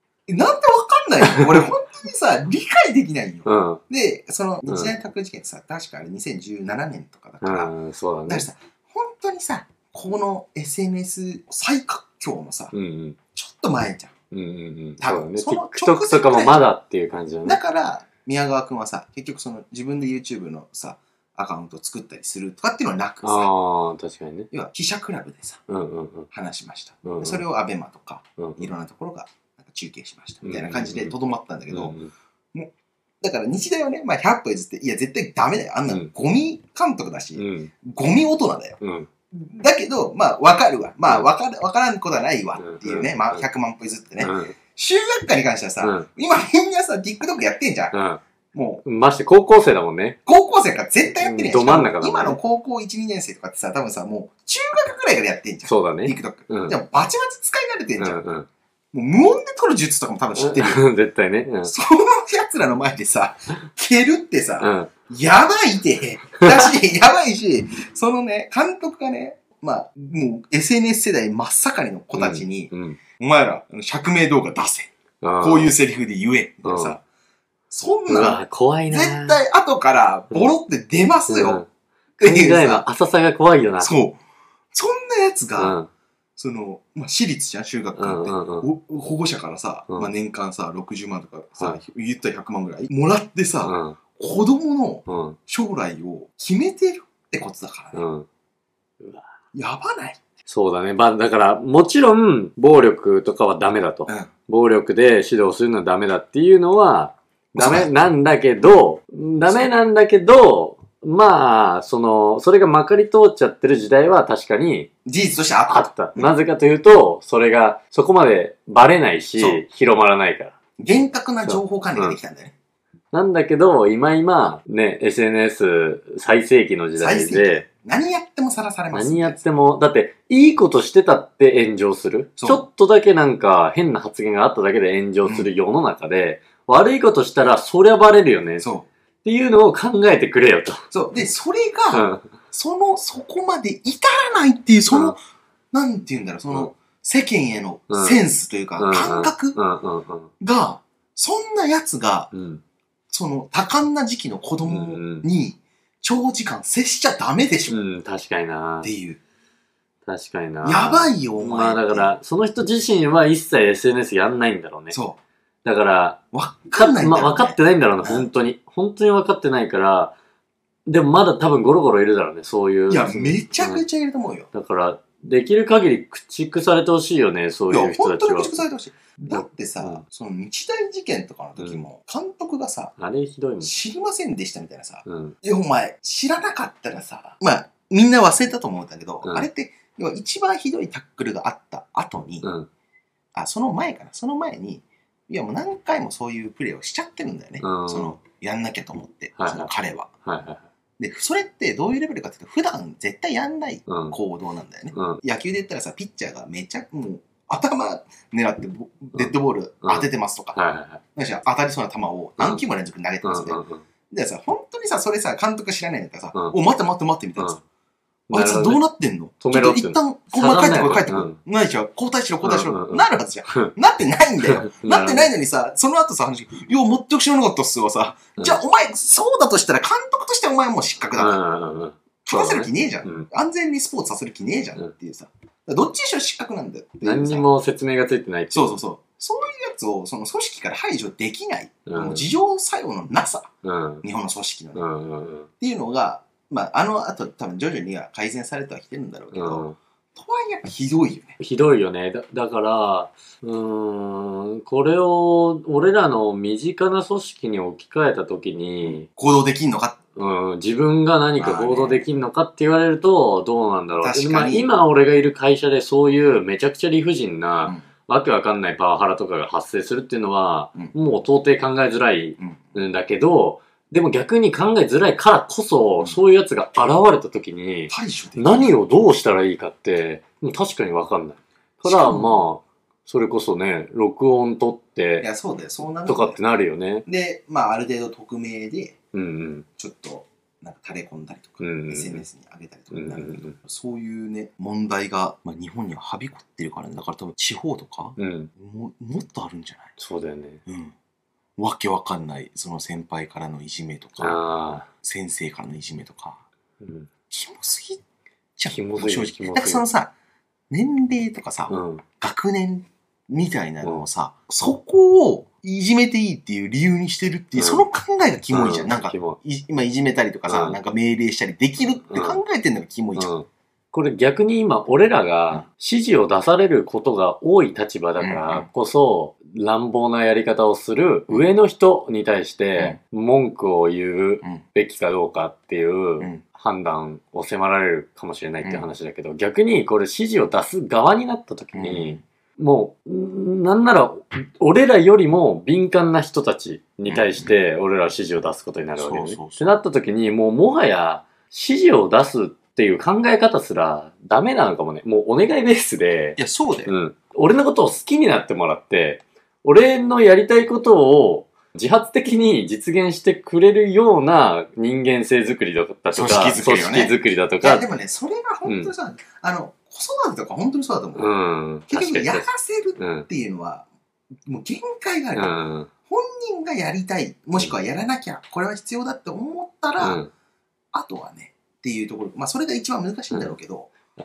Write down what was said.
えなんでわかんない の俺本当にさ、理解できないよ。うん。で、その日大核事件ってさ、確かあれ2017年とかだから、だうん。そうかだらね。さ、本当にさ、この SNS 最活況のさ、うんうん。ちょっと前じゃん。うんうんうん。多そうだ分ね。その直 TikTok 接とかもまだっていう感じだだね。から、宮川くんはさ、結局その自分で YouTube のさ、アカウントを作ったりするとかっていうのはなくさ、ああ、確かにね。要は記者クラブでさ、うんうんうん話しました。うんうでん。それをアベマとか、うんうん、いろんなところがなんか中継しました。みたいな感じでとどまったんだけど、うんうんだから日大はね、まあ100歩譲って、いや絶対ダメだよ。あんなうんゴミ監督だし、うんゴミ大人だよ。うん。だけど、まあわかるわ。まあわかる、わからんことはないわっていうね、うんまあ100万歩譲ってねう。ん修学館に関してはうさ、ん今みんなさ、TikTok やってんじゃん。うんもうまして高校生だもんね。高校生から絶対やってるやうんど真ん中だもんね今の高校1、2年生とかってさ、多分さ、もう中学ぐらいからやってんじゃん。そうだね。 TikTok。うん。でもバチバチ使い慣れてんじゃん。うんうんもう無音で撮る術とかも多分知ってるよ。うん絶対ね。うん。その奴らの前でさ、蹴るってうさ、ん。やばいで。だし、やばいし、そのね、監督がね、まあ、もう SNS 世代真っ盛りの子たちに、うん。お前ら、あの釈明動画出せ。ここういううセリフで言え。みたいなうんさ、そんん。うなわ、怖いん、な。絶対後からボロって出ますうよん。。って考いうえさの 浅さが怖いよな。そう。そんなやつうが、ん。その、まあ、私立じゃん、修学うん館って。うんうん。お保護者からさ、うんまあ、年間さ、60万とかさ、は言ったら100万ぐらいもらってうさ、ん。子供のうん。将来を決めてるってことだからうね。ん。やばないそうだね。まあ、だから、もちろん、暴力とかはダメだとう。ん。暴力で指導するのはダメだっていうのは、ダそうメだなんだけど、ダメなんだけど、まあ、その、それがまかり通っちゃってる時代は確かに事実としてあったあと。った。なぜかというと、それがそこまでバレないそうし、広まらないから。厳格な情報管理ができたんだよね。なんだけど、今今、ね、SNS 最盛期の時代最盛で、何やってもさらされます。何やっても、だって、いいことしてたって炎上する。そうちょっとだけなんか変な発言があっただけで炎上する世の中で、悪いことしたらそりゃバレるよね。っそていうのを考えてくれよとう。。そう。で、それうが、ん。その、そこまで至らないっていう、その、うんなんて言うんだろう、その、うん世間へのうんセンスというか、うん感覚うんうんうんが、そんな奴が、うん。その、多感な時期の子供に、長時間接しちゃダメでしょっうん、確かになていう。確かになやばいよ、おま前。あだから、その人自身は一切 SNS やんないんだろうね。そだから、う。わっかんないんだまよ、ね。分かってないんだろうね、うん本当に。本当に分かってないから、でもまだ多分ゴロゴロいるだろうね、そういう。いや、めちゃちくちゃいると思うよ。だから、できる限り駆逐されてほしいよね、そういいうや、人た本ち当には駆。逐されてほしい。だってさ、うんその日大事件とかの時も、監督がさ、あれひどいもん。知りませんでしたみたいなさ、うん。え、お前、知らなかったらさ、まあ、みんな忘れたと思うんだけど、うんあれって、要は一番ひどいタックルがあった後に、うん。あ、その前かな、その前に、いやもう何回もそういうプレーをしちゃってるんだよね。うんその、やんなきゃと思って、はいはいその彼は。はいはいはい。で、それってどういうレベルかっていうと、普段絶対やんないうん。行動なんだよね。うん。野球で言ったらさ、ピッチャーがめちゃ、もう、頭狙ってボ、デッドボール当ててますとか、はいはいはい。ないしは当たりそうな球を何球も連続に投げてうんますうよね。んうん。でさ、本当にさ、それさ、監督が知らないんだったらさ、うんお、待って待って待ってみたいなさ、うんあいつどうなってんの止めろってちょっと一旦、お前帰ってこい、帰ってこい。うんないじゃん、交代しろ、交代しろ、うんうんうんなるはずじゃん。なってないんだよ。なってないのにさ、その後さ、話、よう持っておく知らなかったっすよ、さ。うんじゃあ、お前、そうだとしたら、監督としてお前もう失格だ。うんうんうん勝たせる気ねえじゃん。うん。安全にスポーツさせる気ねえじゃんうんっていうさ。だからどっちにしろ失格なんだよっていうさ何に。も説明がついてないっていそうそうそう。そういうやつを、その組織から排除できない、うんもう事情作用のなさ、うん。日本の組織のね。うっんうんうん。ていうのが、まあ、あの後、多分徐々には改善されてはきてるんだろうけど、うんとはいえやっぱひどいよね。ひどいよね。だだから、うーん、これを、俺らの身近な組織に置き換えたときに、行動できんのかうん、自分が何か行動できるのかって言われると、どうなんだろう。確かにまあ今俺がいる会社でそういうめちゃくちゃ理不尽な、うんわけわかんないパワハラとかが発生するっていうのは、うんもう到底考えづらいうんんだけど、でも逆に考えづらいからこそ、うんそういうやつが現れたときに、対処できない何をどうしたらいいかって、もう確かにわかんない。か、しからまもあ、それこそね、録音撮っいてや、そうだよ、そうなるとかってなるよね。で、まあ、ある程度匿名で、うんちょっと、なんか垂れ込んだりとか、うんうんうん SNS に上げたりとうん。うかにんなうるけど、んそういうね、問題が、まあ、日本にははびこってるからね、だから多分地方とか、うん。うん。ももっとあるんじゃないそうだよね。うん。わけわかんない、その先輩からのいじめとか、ああ。先生からのいじめとか、うん。キモすぎじゃん。キモすぎ正キモすぎ直。なんかそのさ、年齢とかさ、うん。学年みたいなのをさ、そこをいじめていいっていう理由にしてるっていう、うんその考えがキモいじゃん。うなんかキ、モい今いじめたりとかさ、うんなんか命令したりできるって考えてんのがキモい。いじゃん。うん。これ逆に今、俺らが指示を出されることが多い立場だうかんうんらこそ、乱暴なやり方をする上の人に対して、文句を言ううん。べきかどうかっていううん。判断を迫られるかもしれないっていう話だけど、逆にこれ指示を出す側になった時に、もうんなんなら俺らよりも敏感な人たちに対して俺らは指示を出すことになるわけそうでそうねそう。ってなった時にもうもはや指示を出すっていう考え方すらダメなのかもね。もうお願いベースでい、や、そうだよ。うん、俺のことを好きになってもらって俺のやりたいことを自発的に実現してくれるような人間性づくりだとか、組織づくりよね組織づくりだといや、かで、もね、それが本当にさ、あの、子育てとか本当にそうだと思う。うん、結確か局、にやら確かせるに。うんっ、ていうのは、もう限界があるうから、ん、うん本人がやりたい、もしくはやらなきゃ、これは必要だって思ったら、あとはね、っていうところ。まあ、それが一番難しいんだろうけど、